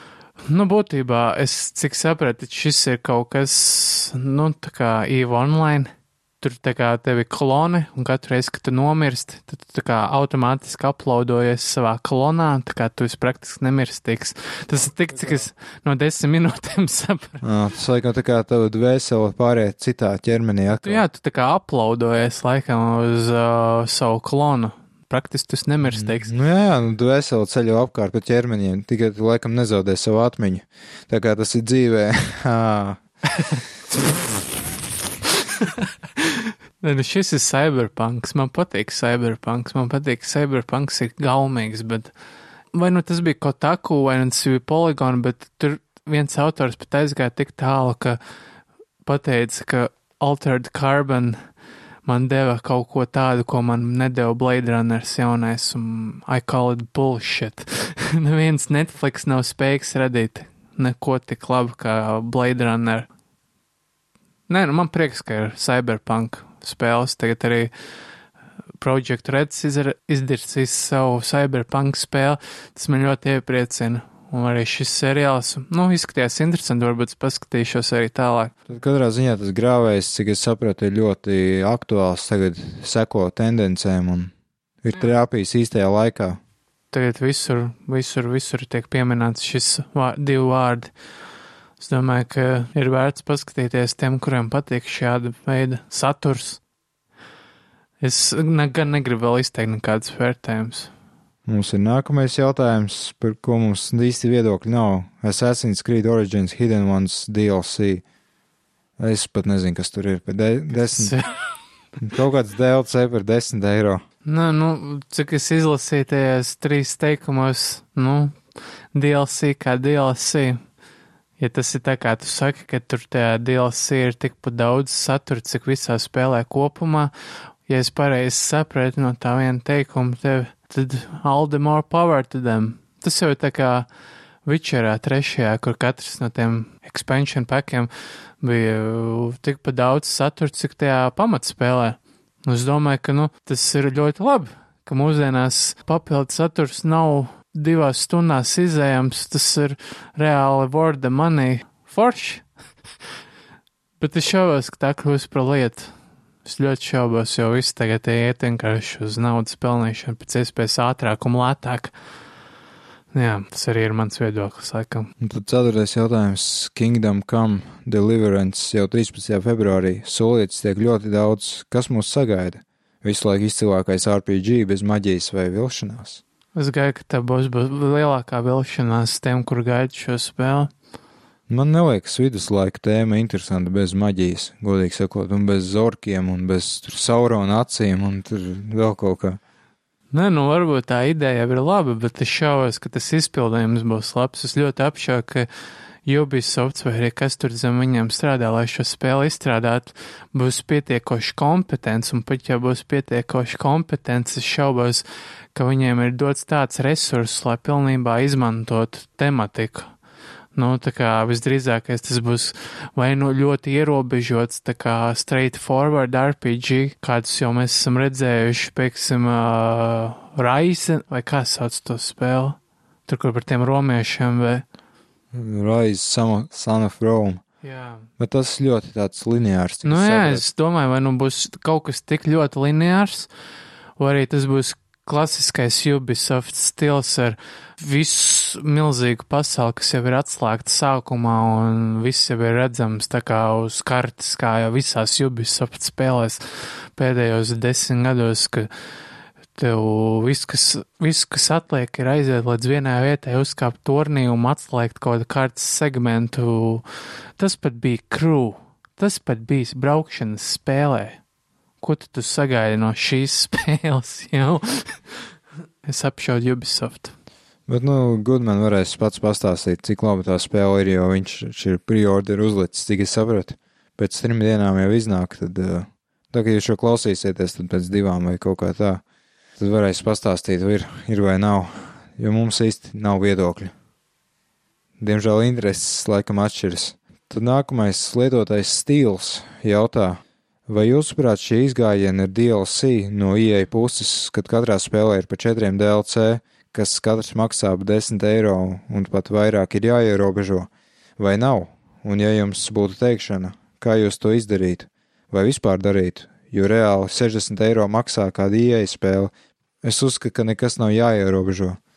Nu, būtībā, es cik sapratu, šis ir kaut kas, nu, tā kā EVE online tur tā kā tevi kloni, un katru reizi, kad tu nomirsti, tad tu tā kā automātiski uploadojies savā klonā, tā kā tu esi praktiski nemirstīgs. Tas ir tik, cik es no desmit minūtēm sapratu. Tas laikam tā kā tava dvēsele pāriet citā ķermenī. Tu, jā, tu tā kā uploadojies laikam uz uh, savu klonu. Praktiski tas nemirstīgs. Nu, jā, jā, nu, dvēseli ceļo apkārt pa ķermeņiem, tikai tu laikam nezaudē savu atmiņu. Tā kā tas ir dzīvē. Nu šis ir cyberpunks. Man patīk cyberpunks. Man patīk, ka cyberpunks ir gaumīgs, bet vai nu tas bija Kotaku, vai nu tas bija Polygon, bet tur viens autors pat aizgāja tik tālu, ka pateica, ka Altered Carbon man deva kaut ko tādu, ko man nedēva Blade Runners jaunais, un I call it bullshit. Neviens Netflix nav spējīgs radīt neko tik labu kā Blade Runner. Nē, nu man prieks, ka ir cyberpunk spēles. Tagad arī Project Reds izdarīs savu cyberpunk spēli. Tas man ļoti iepriecina. Un arī šis seriāls, nu, izskatījās interesanti, varbūt paskatīšos arī tālāk. Tad katrā ziņā tas grāvējs, cik es sapratu, ir ļoti aktuāls, tagad seko tendencēm un ir trāpījis īstajā laikā. Tagad visur, visur, visur tiek pieminēts šis vār, divi vārdi. Es domāju, ka ir vērts paskatīties tiem, kuriem patīk šāda veida saturs. Es ne, gan negribu vēl izteikt nekādus vērtējumus. Mums ir nākamais jautājums, par ko mums īsti viedokļi nav. Assassin's Creed Origins Hidden Ones DLC. Es pat nezinu, kas tur ir. De desmit, kaut kāds DLC par 10 eiro. Nē, nu, cik es izlasīju tajās trīs teikumos, nu, DLC kā DLC. Ja tas ir tā kā tu saki, ka tur tajā DLC ir tikpat daudz satura, cik visā spēlē kopumā, ja es pareizi sapratu no tā viena teikuma, tev, tad all the more power to them. Tas jau ir tā kā Witcherā trešajā, kur katrs no tiem expansion packiem bija tikpat daudz satura, cik tajā pamatspēlē. Un es domāju, ka, nu, tas ir ļoti labi, ka mūsdienās papildu saturs nav divās stundās izējams, tas ir reāli worda money forši. Bet es šaubos, ka tā kļūs par lietu. Es ļoti šaubos, jo viss tagad iet vienkārši uz naudas pelnīšanu pēc iespējas ātrāk un lētāk. Jā, tas arī ir mans viedoklis, laikam. Un tad ceturtais jautājums - Kingdom Come Deliverance jau 13. februārī. Solīts tiek ļoti daudz, kas mūs sagaida. Visu laiku izcilākais RPG bez maģijas vai vilšanās. Es gaidu, ka tā būs, būs lielākā vilšanās tiem, kur gaida šo spēli. Man neliekas viduslaika tēma interesanta bez maģijas, godīgi sakot, un bez zorkiem, un bez saurona acīm, un tur vēl kaut kā. Nē, nu varbūt tā ideja ir laba, bet es šaubos, ka tas izpildījums būs labs. Es ļoti apšaubu, ka Ubisoft vai arī kas tur zem viņiem strādā, lai šo spēli izstrādātu, būs pietiekoši kompetents, un pat ja būs pietiekoši kompetents, es šaubos, ka viņiem ir dots tāds resurss, lai pilnībā izmantotu tematiku. Nu, tā kā visdrīzākais tas būs vai nu ļoti ierobežots, tā kā straightforward RPG, kādus jau mēs esam redzējuši, pieksim, uh, Raise, vai kā sauc to spēli? Tur, kur par tiem romiešiem, vai? Rise, Son of Rome. Jā. Bet tas ļoti tāds lineārs. Nu jā, sapratu. es domāju, vai nu būs kaut kas tik ļoti lineārs, vai arī tas būs klasiskais Ubisoft stils ar visu milzīgu pasauli, kas jau ir atslēgta sākumā un viss jau ir redzams tā kā uz kartes, kā jau visās Ubisoft spēlēs pēdējos desmit gados, ka tev viss, kas, viss, kas atliek, ir aiziet līdz vienai vietai, uzkāpt turnī un atslēgt kaut kādu kartes segmentu. Tas pat bija crew, tas pat bija braukšanas spēlē. Ko tu, tu sagaidi no šīs spēles jau? es apšaudu Ubisoft. Bet, nu, Goodman varēs pats pastāstīt, cik laba tā spēle ir, jo viņš ir pre-order uzlicis, cik es sapratu. Pēc trim dienām jau iznāk, tad, uh, tā kā jūs šo klausīsieties, tad pēc divām vai kaut kā tā, tad varēs pastāstīt, vai ir, ir vai nav, jo mums īsti nav viedokļa. Diemžēl intereses laikam atšķiras. Tad nākamais lietotais stils jautā, vai jūsuprāt šī izgājiena ir DLC no IE puses, kad katrā spēlē ir pa četriem DLC, kas katrs maksā ap 10 eiro un pat vairāk ir jāierobežo, vai nav? Un ja jums būtu teikšana, kā jūs to izdarītu, vai vispār darītu, jo reāli 60 eiro maksā kāda IE spēle, es uzskatu, ka nekas nav jāierobežo.